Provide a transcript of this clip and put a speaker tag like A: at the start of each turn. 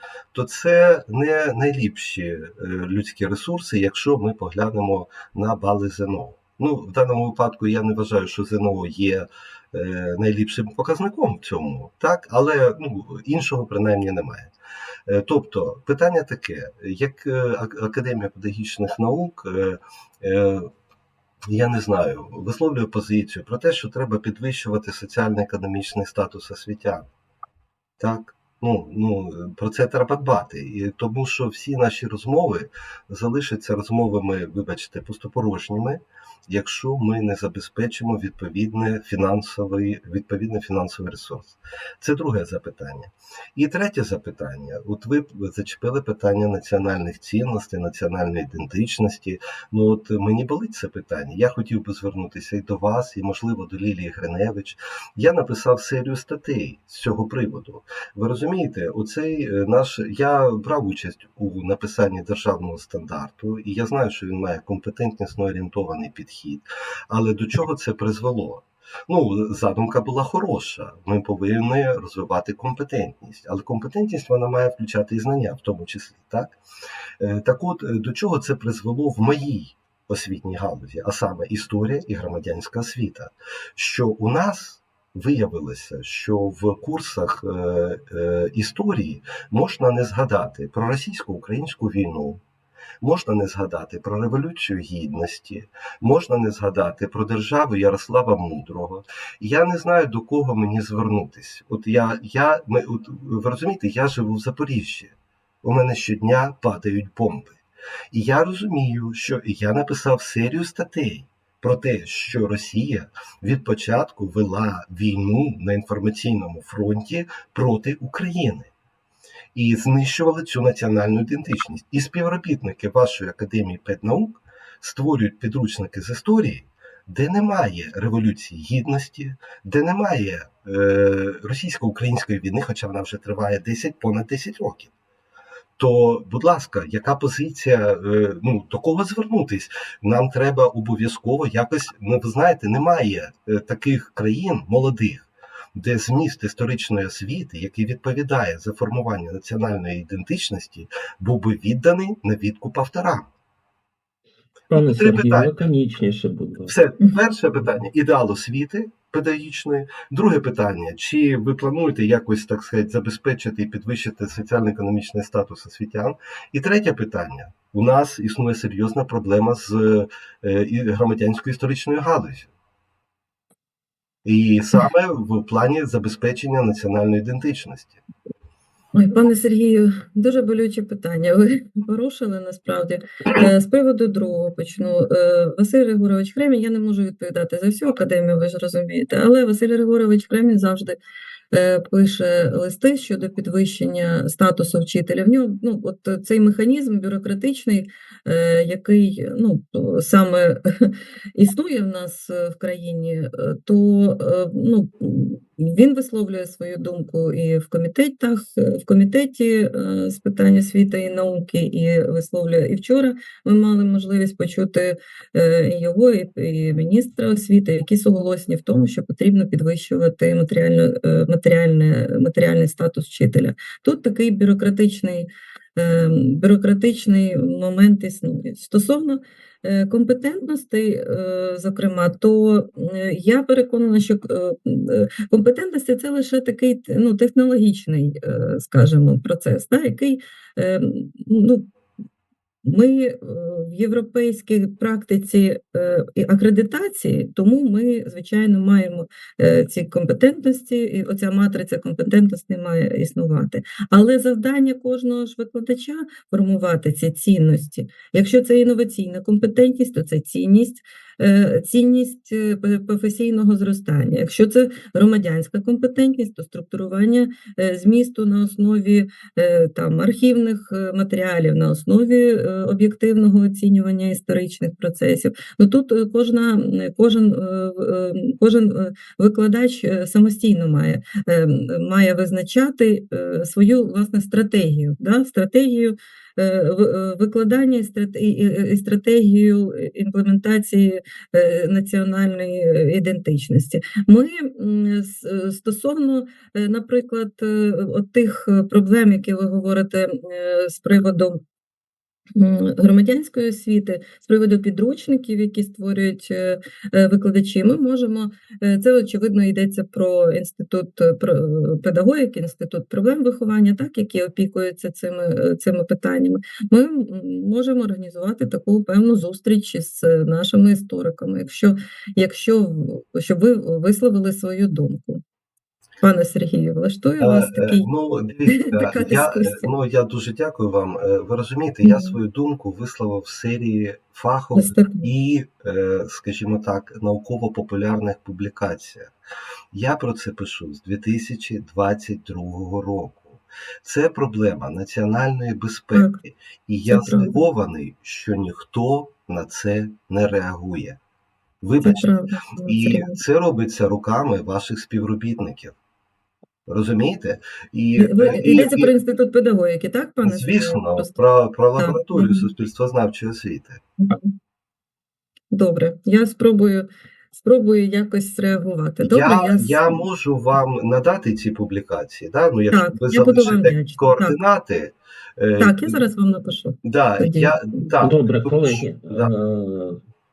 A: то це не найліпші е, людські ресурси, якщо ми поглянемо на бали ЗНО. Ну, в даному випадку я не вважаю, що ЗНО є е, найліпшим показником в цьому, так, але ну, іншого принаймні немає. Е, Тобто, питання таке: як е, Академія педагогічних наук, е, я не знаю, висловлює позицію про те, що треба підвищувати соціально-економічний статус освітян. Так, ну, ну про це треба дбати. І тому що всі наші розмови залишаться розмовами, вибачте, пустопорожніми, якщо ми не забезпечимо відповідне фінансовий, відповідний фінансовий ресурс. Це друге запитання. І третє запитання: от ви зачепили питання національних цінностей, національної ідентичності. Ну от мені болить це питання. Я хотів би звернутися і до вас, і можливо до Лілії Гриневич. Я написав серію статей з цього приводу. Ви розумієте, оцей е, наш я брав участь у написанні державного стандарту, і я знаю, що він має компетентнісно орієнтований підхід. Але до чого це призвело? Ну, задумка була хороша. Ми повинні розвивати компетентність, але компетентність вона має включати і знання, в тому числі. Так, Е, так от е, до чого це призвело в моїй освітній галузі, а саме історія і громадянська освіта, що у нас. Виявилося, що в курсах е, е, історії можна не згадати про російсько-українську війну, Можна не згадати про Революцію Гідності, можна не згадати про державу Ярослава Мудрого. Я не знаю, до кого мені звернутися. От я, я ми, от, ви розумієте, я живу в Запоріжжі. У мене щодня падають бомби. І я розумію, що я написав серію статей про те, що Росія від початку вела війну на інформаційному фронті проти України і знищували цю національну ідентичність. І співробітники вашої академії педнаук створюють підручники з історії, де немає революції гідності, де немає е, російсько-української війни, хоча вона вже триває 10 понад 10 років. То, будь ласка, яка позиція? е, Ну до кого звернутись? Нам треба обов'язково якось. Ну, ви знаєте, немає е, таких країн молодих, де зміст історичної освіти, який відповідає за формування національної ідентичності, був би відданий на відкуп авторам.
B: Пане
A: питання.
B: лаконічніше, ласка.
A: Все перше питання ідеал освіти педагогічної. Друге питання: чи ви плануєте якось так сказати забезпечити і підвищити соціально-економічний статус освітян? І третє питання: у нас існує серйозна проблема з е, громадянською історичною галузю. І саме в плані забезпечення національної ідентичності.
C: Ой, пане Сергію, дуже болюче питання. Ви порушили насправді. Е, З приводу другого почну. Е, Василь Григорович Кремінь, я не можу відповідати за всю академію, ви ж розумієте, але Василь Григорович Кремінь завжди е, пише листи щодо підвищення статусу вчителя. В нього ну, от цей механізм бюрократичний, який ну, саме існує в нас в країні, то ну, він висловлює свою думку і в комітетах, е, в комітеті е, з питань освіти і науки, і висловлює і вчора. Ми мали можливість почути е, його, і, міністра освіти, які суголосні в тому, що потрібно підвищувати матеріально, е, матеріальне, матеріальний статус вчителя. Тут такий бюрократичний, е, бюрократичний момент існує. Стосовно компетентностей, е, зокрема, то е, я переконана, що е, е, компетентності це лише такий ну, технологічний, е, скажімо, процес, да, який е, ну, ми е, в європейській практиці е, акредитації, тому ми, звичайно, маємо е, ці компетентності, і оця матриця компетентностей має існувати. Але завдання кожного ж викладача формувати ці цінності. Якщо це інноваційна компетентність, то це цінність, цінність е, професійного зростання. Якщо це громадянська компетентність, то структурування е, змісту на основі е, там архівних е, матеріалів, на основі е, об'єктивного оцінювання історичних процесів. Ну тут е, кожна кожен, е, е, кожен е, викладач е, самостійно має, е, має визначати е, свою власне стратегію, да? стратегію е, е, викладання і страте- і- стратегію імплементації е, національної е, ідентичності. Ми е, стосовно, е, наприклад, е, от тих е, проблем, які ви говорите е, з приводу. Громадянської освіти з приводу підручників, які створюють е, е, викладачі, ми можемо е, це очевидно йдеться про інститут про педагогіки, інститут проблем виховання, так які опікуються цими, цими питаннями. Ми можемо організувати таку певну зустріч з е, нашими істориками, якщо, якщо щоб ви висловили свою думку. Пане Сергію, влаштує вас
A: Е, е,
C: такий
A: Ну, дивіться,
C: така
A: я, е, ну, я дуже дякую вам. Е, Ви розумієте, я свою думку висловив в серії фахових і, скажімо так, науково-популярних публікаціях. Я про це пишу з 2022 року. Це проблема національної безпеки, і я
C: це
A: здивований, що ніхто на це не реагує.
C: Це
A: Вибачте,
C: правда. пане
A: і це робиться руками ваших співробітників. Розумієте? І,
C: Ви
A: е, і,
C: йдеться
A: і
C: про інститут педагогіки, так, пане
A: звісно,
C: Просто
A: про, про лабораторію суспільствознавчої освіти.
C: Добре, я спробую, спробую якось зреагувати. Добре,
A: Я,
C: я,
A: я можу вам надати ці публікації, да? ну, якщо
C: Так,
A: ви
C: я
A: залишите координати. е,
C: так, я зараз вам напишу.
A: да,
C: тоді.
A: я, так,
B: Добре, колеги.
A: да.